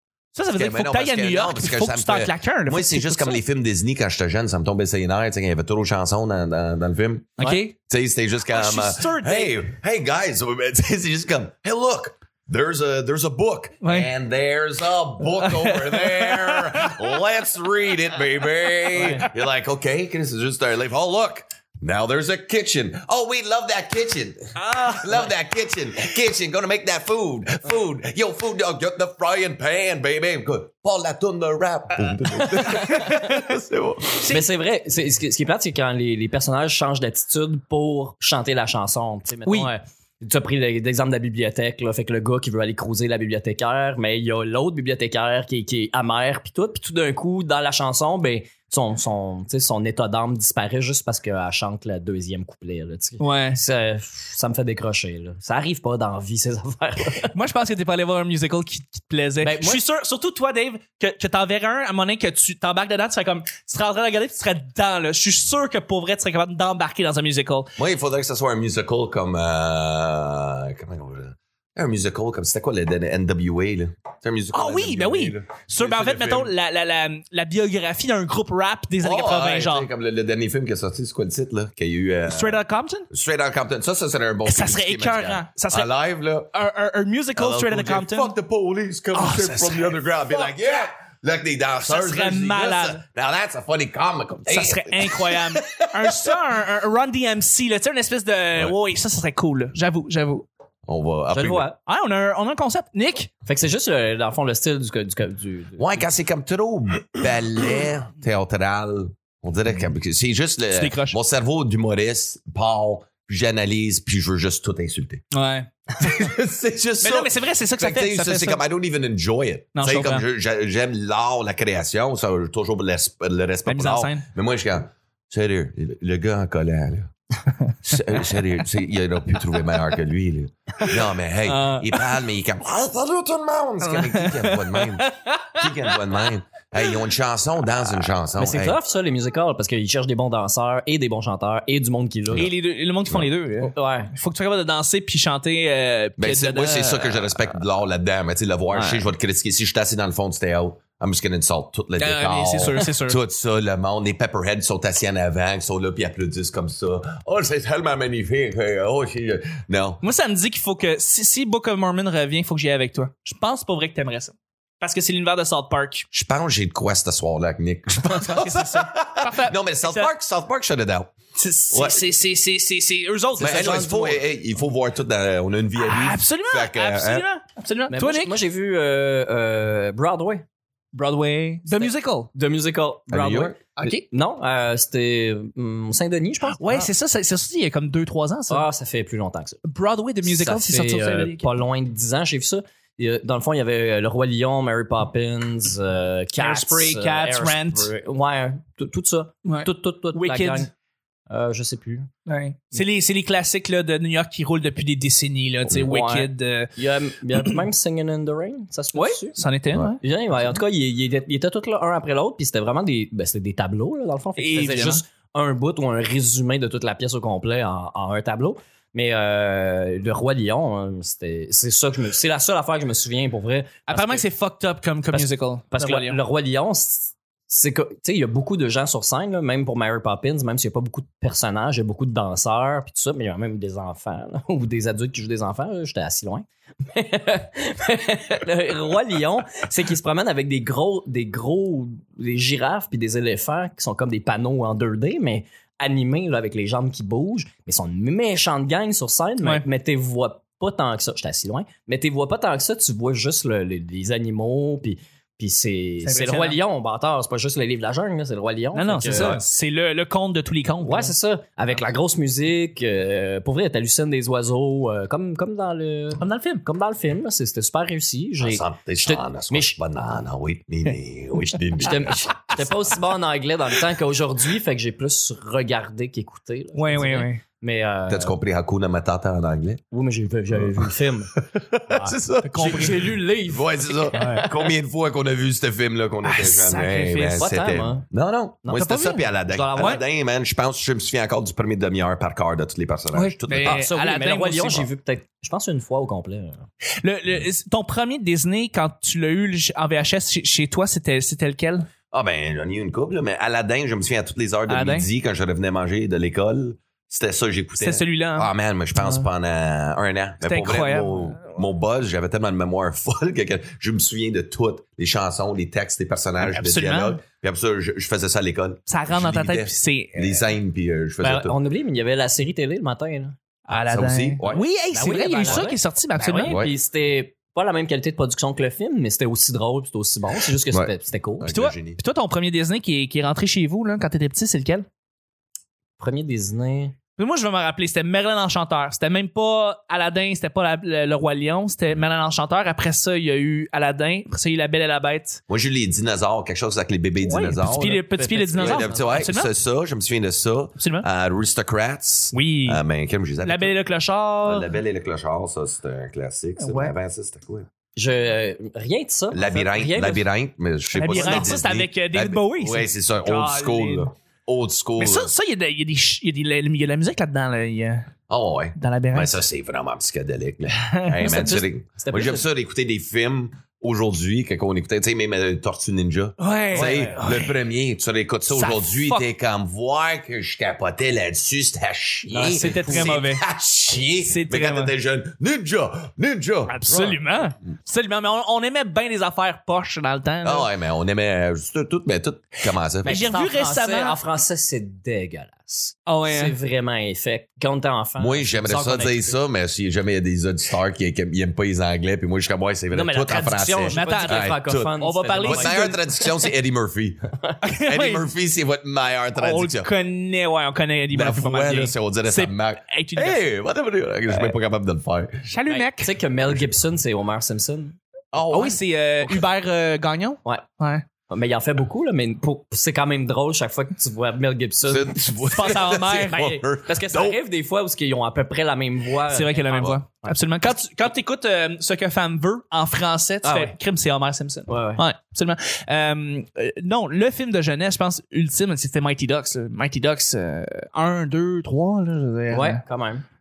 Ça, ça veut que- dire qu'il mais faut non, que t'ailles à parce que New non, York, parce il que faut ça que tu me t'en fait- claques un. là. Faut Moi, que c'est tu juste écoutes comme les films Disney quand j'étais jeune, ça me tombait sur les nerfs, tu sais, quand il y avait toujours chansons dans, dans, dans le film. ça. Ok. Tu sais, c'était juste comme. Ah, je suis euh, sûr, Dave. hey, hey guys, Tu sais, c'est juste comme, hey look, there's a, there's a book. Ouais. And there's a book over there. Let's read it, baby. You're like, okay, c'est juste un livre. Oh look. Now there's a kitchen. Oh, we love that kitchen. Love that kitchen. Kitchen, gonna make that food. Food. Yo, food, yo, get the frying pan, baby. Good. Paul la tourne le rap. c'est bon. Mais c'est vrai, c'est- ce qui ce qui est plate, c'est quand les, les personnages changent d'attitude pour chanter la chanson. Tu sais, mettons, Oui. euh, tu as pris le- l'exemple de la bibliothèque, là, fait que le gars qui veut aller croiser la bibliothécaire, mais il y a l'autre bibliothécaire qui, est- qui est amer, puis tout, puis tout d'un coup, dans la chanson, ben, son, son, tu sais, son état d'âme disparaît juste parce qu'elle chante le deuxième couplet. Là, tu sais. Ouais. ça, ça me fait décrocher. Là. Ça arrive pas dans la vie, ces affaires Moi, je pense que t'es pas allé voir un musical qui, qui te plaisait. Ben, moi- je suis sûr, surtout toi, Dave, que, que t'en verrais un à un moment donné que tu t'embarques dedans, tu serais comme, tu serais en train de regarder, puis tu serais dedans, là. Je suis sûr que pour vrai, tu serais capable d'embarquer dans un musical. Moi, il faudrait que ce soit un musical comme. euh, comment on dit? Un musical comme. C'était quoi le NWA, là? C'est un musical. Ah oui, NWA, ben oui. là. Sur, ben, en C'est fait, le mettons, film. la, la, la, la biographie d'un groupe rap des années Oh, 80, ouais, genre. tu sais, Comme le, le dernier film qui est sorti, c'est quoi le titre, là? Qui a eu. euh, Straight Outta Compton? Straight Outta Compton. Ça, ça serait un bon Ça film serait cinématographe. écœurant. Ça serait- En live, là. Un, un, un musical LL Straight Outta Cool J, Compton? Fuck the police, come Ah, straight ça from serait the underground. Be like, yeah! Là, avec des Ça danseurs. serait là, je dis, là, malade. ça- Now that's a funny comic. Ça serait incroyable. un ça, un, un Run DMC, là, tu sais, une espèce de. Ouais, ouais, ça, ça serait cool, là. J'avoue, j'avoue. On va. Je le vois. Ah, on a, un, on a un concept. Nick? Fait que c'est juste, euh, dans le fond, le style du... du, du- du- Ouais, quand c'est comme trop ballet, théâtral, on dirait Mm. que c'est juste Tu le. décroches. Mon cerveau d'humoriste part, puis j'analyse, puis je veux juste tout insulter. Ouais. c'est juste Mais ça. non, mais c'est vrai, c'est ça que ça Fait que, tu fait. sais, ça ça, fait c'est ça. comme I don't even enjoy it. Non, Tu sais, je comprends. comme je- j'a- j'aime l'art, la création, ça j'ai toujours le, le respect La pour mise en l'art. scène. Mais moi je suis comme sérieux, le, le gars en collant là. S- euh, Sérieux, tu sais, il aurait pu trouver meilleur que lui. Là. Non, mais hey, Ah. il parle, mais il est comme Ah, Salut tout le monde! C'est comme qui qui aime pas de même? Qui qui aime pas de même? Hey, ils ont une chanson, dans une chanson. Mais c'est Hey, tough, ça, les musicals, parce qu'ils cherchent des bons danseurs et des bons chanteurs et du monde qui l'a. Et les deux- le monde qui font les deux. là. Ouais. Faut que tu sois capable de danser puis chanter. euh, puis Ben, être c'est, dedans. moi, c'est ça que euh, je respecte de l'art là-dedans. Mais tu sais, le voir, Ouais. je sais, je vais te critiquer. Si je suis assis dans le fond du théâtre, I'm just gonna insult tout le Ah, décor. mais c'est sûr, c'est sûr. Tout ça, le monde. Les Pepperheads sont assis en avant, qui sont là, puis applaudissent comme ça. Oh, c'est tellement magnifique. Euh, Oh, c'est- Non. Moi, ça me dit qu'il faut que. Si, si Book of Mormon revient, il faut que j'y aille avec toi. Je pense pas vrai que t'aimerais ça. Parce que c'est l'univers de South Park. Je pense que j'ai de quoi ce soir-là avec Nick. Je pense Ok, c'est ça. Parfait. Non, mais South Ça- Park, South Park, shut it down. C'est- Ouais. C'est c'est- c'est- c'est- c'est- c'est eux autres. Mais c'est ce anyway, genre il d'humour. faut, eh, eh, il faut voir tout dans, on a une vie à vivre. Absolument. Fait que, euh, absolument. absolument. Mais Toi, moi, j'ai- Nick? moi, j'ai vu euh, euh, Broadway. Broadway. The Musical. The Musical. À New Broadway. York? OK. Non, euh, c'était hum, Saint-Denis, je pense. Ouais, Ah. c'est ça. C'est ça, il y a comme 2-3 ans, ça. Ah, ça fait plus longtemps que ça. Broadway, The Musical, Ça c'est fait, sorti au euh, Saint-Denis. pas loin de 10 ans, j'ai vu ça. Et, euh, Dans le fond, il y avait euh, Le Roi Lion, Mary Poppins, euh, Cats. Hairspray, euh, Cats, Hairspray. Ouais, tout tout ça. Ouais. Tout, tout, tout. la Wicked. gang. Euh, je sais plus. Ouais. C'est les, c'est les classiques là, de New York qui roulent depuis des décennies. Là, tu sais, Ouais. Wicked. euh, Il y a, il y a même Singing in the Rain, ça se peut Ouais, dessus? c'en était une. Ouais. ouais. Bien, ouais, en tout cas, ils il étaient il était tous là, un après l'autre, puis c'était vraiment des, ben, c'était des tableaux, là, dans le fond. Fait qu'ils faisaient Évidemment. juste un bout ou un résumé de toute la pièce au complet en, en un tableau. Mais euh, le Roi Lion, hein, c'était, c'est ça que je me, c'est la seule affaire que je me souviens pour vrai. Parce Apparemment, que c'est fucked up comme, comme parce- musical. Parce Le que Roi le, Lion. le Roi Lion, c'est- c'est que, tu sais, il y a beaucoup de gens sur scène, là, même pour Mary Poppins, même s'il n'y a pas beaucoup de personnages, il y a beaucoup de danseurs, puis tout ça, mais il y a même des enfants, là, ou des adultes qui jouent des enfants, là, j'étais assis loin. le Roi Lion, c'est qu'il se promène avec des gros, des gros, des girafes, puis des éléphants qui sont comme des panneaux en 2D, mais animés, là, avec les jambes qui bougent, mais ils sont une méchante gang sur scène, mais, Ouais. mais t'es vois pas tant que ça, j'étais assis loin, mais t'es vois pas tant que ça, tu vois juste le- les, les animaux, puis puis c'est C'est c'est le impressionnant. roi lion, bâtard. C'est pas juste le livre de la jungle, là, c'est le roi lion. Non, non, Fait c'est que- euh, ça. C'est le, le conte de tous les contes. Ouais, là. c'est ça. Avec la grosse musique. euh, pour vrai, t'hallucines des oiseaux. euh, comme, comme dans le. Comme dans le film. Comme dans le film, là, c'est- c'était super réussi. J'ai- je te- mais je- Ah J'étais j'étais pas aussi bon en anglais dans le temps qu'aujourd'hui, fait que j'ai plus regardé qu'écouté. là, je Ouais, te ouais, dirais. ouais. Mais. euh, T'as-tu compris Hakuna Matata en anglais? oui, mais j'ai vu, j'avais vu le film. Ouais. C'est ça. J'ai j'ai lu le livre. Ouais, c'est ça. Combien de fois qu'on a vu ce film-là qu'on Ah, était jeune? sacrifice. man, Pas tant, c'était- moi. Non, non. Moi, t'as c'était pas ça, vu? puis Aladdin. Je dois l'avoir. Aladdin, man, je pense que je me souviens encore du premier demi-heure par cœur de tous les personnages. Oui, Toutes mais- les- Ah, ça, oui, Aladdin mais le roi aussi, lion, moi. j'ai vu peut-être, je pense, une fois au complet. là. Le- le- ton premier Disney, quand tu l'as eu en VHS chez, chez toi, c'était, c'était lequel? Ah, ben, j'en ai eu une couple, là, mais Aladdin, je me souviens à toutes les heures de Aladdin. midi quand je revenais manger de l'école. C'était ça que j'écoutais. C'était celui-là. hein? Ah man, mais je pense Ouais. pendant un an. Mais C'était pour vrai, incroyable. mon, mon buzz, j'avais tellement de mémoire folle que que je me souviens de toutes les chansons, les textes, les personnages, les Absolument. dialogues. Puis après ça, je, je faisais ça à l'école. ça rentre dans ta tête, puis c'est. Les scènes, puis euh, je faisais Ben, tout. on oublie, mais il y avait la série télé le matin. Là. Aladdin. aussi, ouais. Oui, hey, Ben c'est oui, vrai, il y a ben eu ça ouais. qui est sorti, ben Ben absolument. oui, Puis c'était pas la même qualité de production que le film, mais c'était aussi drôle, c'était aussi bon. C'est juste que Ouais. c'était- c'était cool. Puis Avec toi, le génie. puis toi, ton premier Disney qui est, qui est rentré chez vous là, quand t'étais petit, c'est lequel? Premier Disney. Mais moi, je vais me rappeler, c'était Merlin l'Enchanteur. C'était même pas Aladdin, c'était pas la- le, le Roi Lion, c'était Merlin l'Enchanteur. Après ça, il y a eu Aladdin. Après ça, il y a eu La Belle et la Bête. Moi, j'ai eu les dinosaures, quelque chose avec les bébés Ouais, dinosaures. Petit pied, là. le petit pied, le Petit dinosaure. Ouais, de- ouais, absolument. c'est ça, je me souviens de ça. absolument. Ah, Euh, Aristocrats. oui. Euh, ben, comme je les appelle. la Belle et le Clochard. La Belle et le Clochard, ça, c'était un classique. ça. Ouais. Mais Avant ça, c'était quoi? Ah, Je, euh, rien de ça. en fait. Labyrinthe, Rien de- labyrinthe, mais je sais pas si Labyrinthe, ça, c'est Disney. avec, euh, David Laby- Bowie, ça. Ouais, c'est ça, old Golly. school. là. Old school. Mais là. ça, ça, il y a de- il y a des ch- il y a des- il y a de la musique là-dedans, là, il y a- Ah ouais. dans la Bérette. Mais ça, c'est vraiment psychédélique. là. Hey, man, c'était tu sais, c'était moi, plus j'aime de- ça d'écouter des films aujourd'hui, que quand on écoutait, tu sais, même euh, Tortue Ninja. Ouais. Ah. Tu sais, le premier, tu réécoutes ça, Ça aujourd'hui, fuck. t'es comme voir que je capotais là-dessus, c'était à chier. Non, c'était très mauvais. C'était à chier. C'est Mais très quand mauvais. t'étais jeune, Ninja, Ninja. Absolument. Absolument. Mais on, on aimait bien les affaires poches dans le temps. là. Ah ouais, mais on aimait euh, juste tout, mais tout commençait. Mais Ben, j'ai c'est en revu français- récemment- En français, c'est dégueulasse. Ah ouais, C'est hein. vraiment effet. Quand t'es enfant. Moi, j'aimerais bizarre ça qu'on dire ait- ça, mais si jamais il y a des auditeurs qui qui aiment pas les anglais, puis moi, je suis comme, ouais, c'est vrai, Non, mais la tout en français. traduction, j'ai Mais pas attends, dit que les ouais, francophones, tout. On va c'était parler drôle. Votre Ouais. meilleure traduction, c'est Eddie Murphy. Ah Eddie Ouais. Murphy, c'est votre meilleure On le traduction. connaît, ouais, on connaît Eddie La Murphy pas voix, mal bien. là, c'est on dirait ça C'est- me marque. Hey, tu dis- Hey, whatever. Je suis même pas capable de le faire. Salut, Ben, Tu mec. sais que Mel Gibson, c'est Homer Simpson. Oh, Ah oui, c'est euh, Hubert euh, Gagnon. Ouais. Ouais. Mais il en fait beaucoup, là, mais pour- c'est quand même drôle chaque fois que tu vois Mel Gibson. Euh, tu vois. Tu penses à Homer. C'est Hey, horreur. Ben, Parce que ça Donc- arrive des fois où ils ont à peu près la même voix. C'est vrai qu'elle a la même Ah, voix. Absolument. Quand tu quand écoutes Ce que femme veut en français, tu Ah fais ouais. crime, c'est Homer Simpson. Ouais, ouais. Ouais, absolument. Euh, euh, non, le film de jeunesse, je pense, ultime, c'était Mighty Ducks. là. Mighty Ducks euh, 1, 2, 3. Ouais, quand même.